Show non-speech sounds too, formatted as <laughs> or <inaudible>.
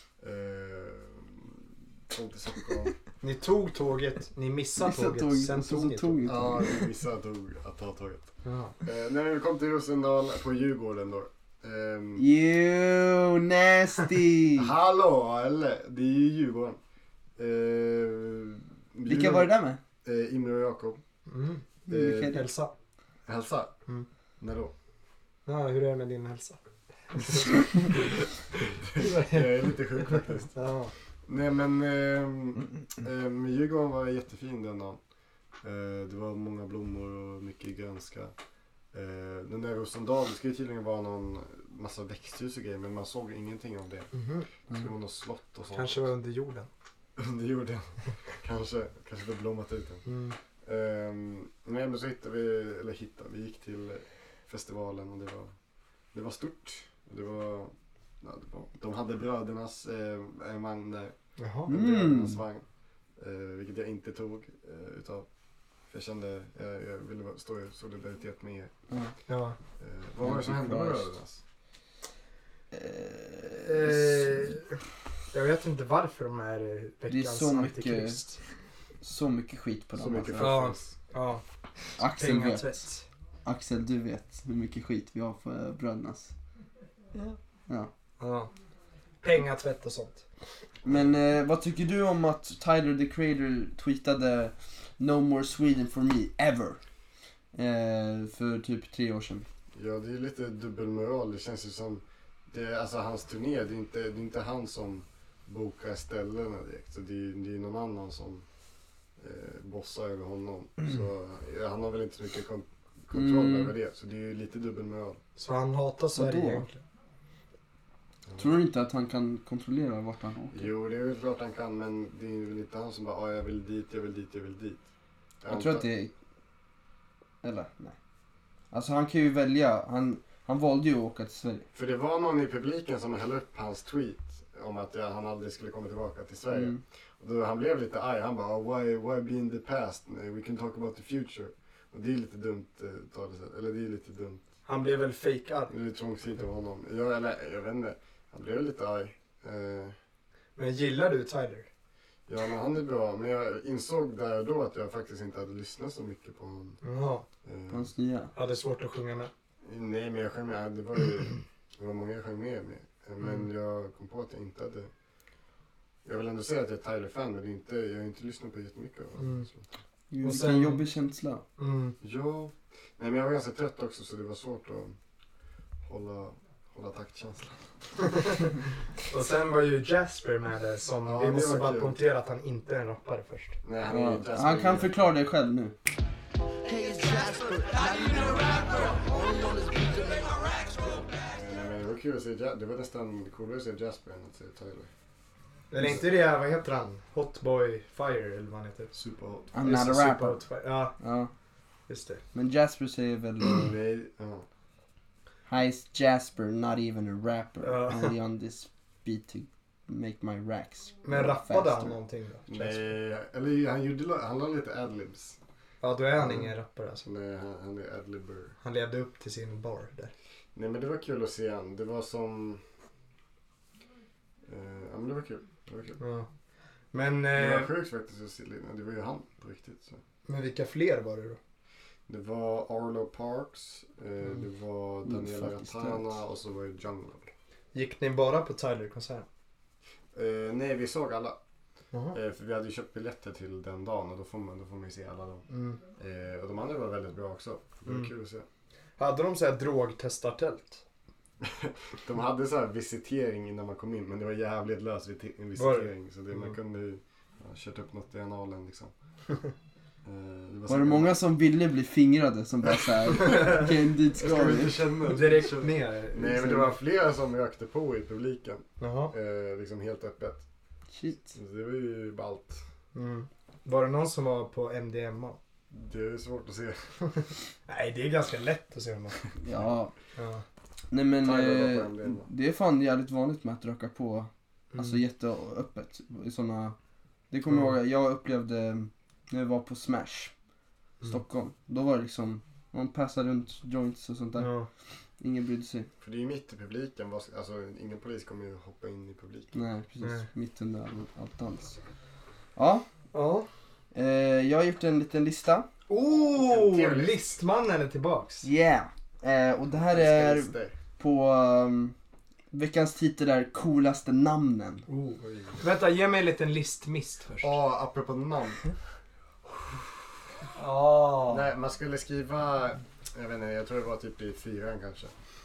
Eh, kom till Stockholm. Mm. Ni tog tåget, ni missade tåget, sen och tog ni så tog tåget. vi Ja, tåget. vi missade tåg, att ta tåget. Ja. Eh, när vi kom till Rosendal på Djurgården då. Ehm, You nasty! Hallå eller? Det är ju Djurgården. Eh, Vilka var det där med? där? Eh, Imre och Jakob. Mm. Eh, Vilka- Hälsa. hälsa? Mm. <laughs> När då? <laughs> Ja, hur är det med din hälsa? Jag är lite sjuk faktiskt. Ja. Nej men ehm, ehm, Djurgården var jättefin den dagen. Eh, det var många blommor och mycket grönska. Eh, den där Rosendal, det ska ju tydligen vara någon massa växthus och grejer men man såg ingenting av det. Det skulle vara något slott och sånt. Mhm. Mm. Kanske var under jorden. <laughs> <laughs> Under jorden. kanske. Kanske det blommat ut den. Mm. Ehm, nej men så hittade vi, eller hittade, vi gick till festivalen och det var, det var stort. Det var, ja, det var, de hade brödernas eh, en vagn där. Jaha. Mm. Brödernas vagn. Eh, vilket jag inte tog eh, utav. För jag kände, jag, jag ville bara stå i solidaritet med er. Ja. Eh, vad var det som hände med brödernas? Eh, Eh, jag vet inte varför de här eh, Det är veckans så mycket- antikrist. Så mycket skit på Så dem. mycket Alltså. Ja. fuffens. Ja, Axel vet. pengatvätt. Axel, du vet hur mycket skit vi har för brödernas. Ja. Ja. Pengatvätt och sånt. Men eh, vad tycker du om att Tyler the Creator tweetade No more Sweden for me, ever? Eh, för typ tre år sedan. Ja, det är lite dubbelmoral. Det känns ju som... Det är, alltså hans turné, det är, inte, det är inte han som bokar ställena direkt. Så det är, det är någon annan som eh, bossar över honom. Så ja, han har väl inte så mycket kon- kontroll Mm. över det. Så det är ju lite dubbelmoral. Så han hatar Sverige Vadå? egentligen. Tror du inte att han kan kontrollera vart han åker? Jo, det är väl klart han kan, men det är väl inte han som bara ah, jag vill dit, jag vill dit, jag vill dit. Jag tror att det är... Eller? Nej. Alltså han kan ju välja. Han, han valde ju att åka till Sverige. För det var någon i publiken som hällde upp hans tweet om att ja, han aldrig skulle komma tillbaka till Sverige. Mm. Och då, han blev lite arg. Han bara "Oh, why, why be in the past? We can talk about the future. Och det är lite dumt eh, talesätt. Eller det är lite dumt. Han blev väl fejkarg. Det är trångsynt av honom. Jag, eller jag vet inte. Han blev lite arg. Eh, Men gillar du Tyler? Ja, men han är bra. Men jag insåg där och då att jag faktiskt inte hade lyssnat så mycket på honom. Jaha. Eh, Hans nya. Ja, det är svårt att sjunga med. Nej, men jag sjöng med. Det var ju det var många jag sjöng med. med. Eh, Men Mm. jag kom på att jag inte hade... Jag vill ändå säga att jag är Tyler-fan, men det är inte, jag har inte lyssnat på jättemycket av honom. Mm. så. Vilken sen- jobbig känsla. Mm. Ja. Nej, men jag var ganska trött också, så det var svårt att hålla, hålla taktkänslan. Och sen var ju Jasper med där som, Ja, vi det måste var bara kul. poängtera att han inte är en rappare först. Nej, han, är ju Ja, Jasper han kan Lee. förklara det själv nu. Nej, men det var kul att se Ja- Det var nästan coolare att se Jasper än att se Tyler. Eller inte det, vad heter han? Hotboy Fire eller vad han heter. Superhot. I'm not a Just det, rapper. Superhot Fire. Ja, Ja. just det. Men Jasper säger väl Mm. Nej, ja. Heist Jasper, not even a rapper. Ja. Only on this beat to make my racks. Men go rappade han faster." någonting då? Nej, eller han gjorde, han la lite adlibs. Ja, då är han ingen rappare alltså. Så nej, han, han är adlibber. Han levde upp till sin bar där. Nej men det var kul att se han. Det var som... Eh, ja men det var kul. Det var kul. Ja. Men, Det var eh, sjukt faktiskt att se Lina. Det var ju han på riktigt. Så. men vilka fler var det då? Det var Arlo Parks, eh, Mm. det var Mm, Daniela faktiskt Ratana sant. och så var det Jungle. Gick ni bara på Tyler-konserten? Eh, nej vi såg alla. Jaha. Eh, för vi hade ju köpt biljetter till den dagen och då får man, då får man ju se alla dem. Mm. Eh, och de andra var väldigt bra också. Det var Mm. kul att se. Hade de så här drogtestartält? De hade så här visitering innan man kom in men det var jävligt lös vit- Var det? visitering. Så det, man Mm. kunde ju ja, kört upp något i <laughs> analen liksom. Eh, det Var det <laughs> många som ville bli fingrade som bara såhär, <laughs> okej dit ska ska vi inte vi. känna? Direkt ner? Nej men det var flera som rökte på i publiken. Jaha. Eh, liksom helt öppet. Shit. Så det var ju ballt. Mm. Var det någon som var på MDMA? Det är svårt att se. Nej, det är ganska lätt att se honom. Ja. Ja. Nej men Tyler var eh, på MDMA. det är fan jävligt vanligt med att röka på Mm. Alltså jätteöppet. I såna... Det kommer jag Mm. ihåg, jag upplevde när jag var på Smash Mm. Stockholm. Då var det liksom, man passade runt joints och sånt där. Ja. Ingen brydde sig. För det är ju mitt i publiken. vad ska- Alltså ingen polis kommer ju hoppa in i publiken. Nej, precis. Nej. Mitt under all, allt dans. Ja, ja. eh, jag har gjort en liten lista. Oh, Trevligt. listmannen är tillbaks. Yeah! Eh, och det här är på um, veckans titel är coolaste namnen. Oh. Oj. Vänta, ge mig en liten listmist först. Ja, apropå namn. Oh. Nej, man skulle skriva, jag vet inte, jag tror det var typ i fyran kanske.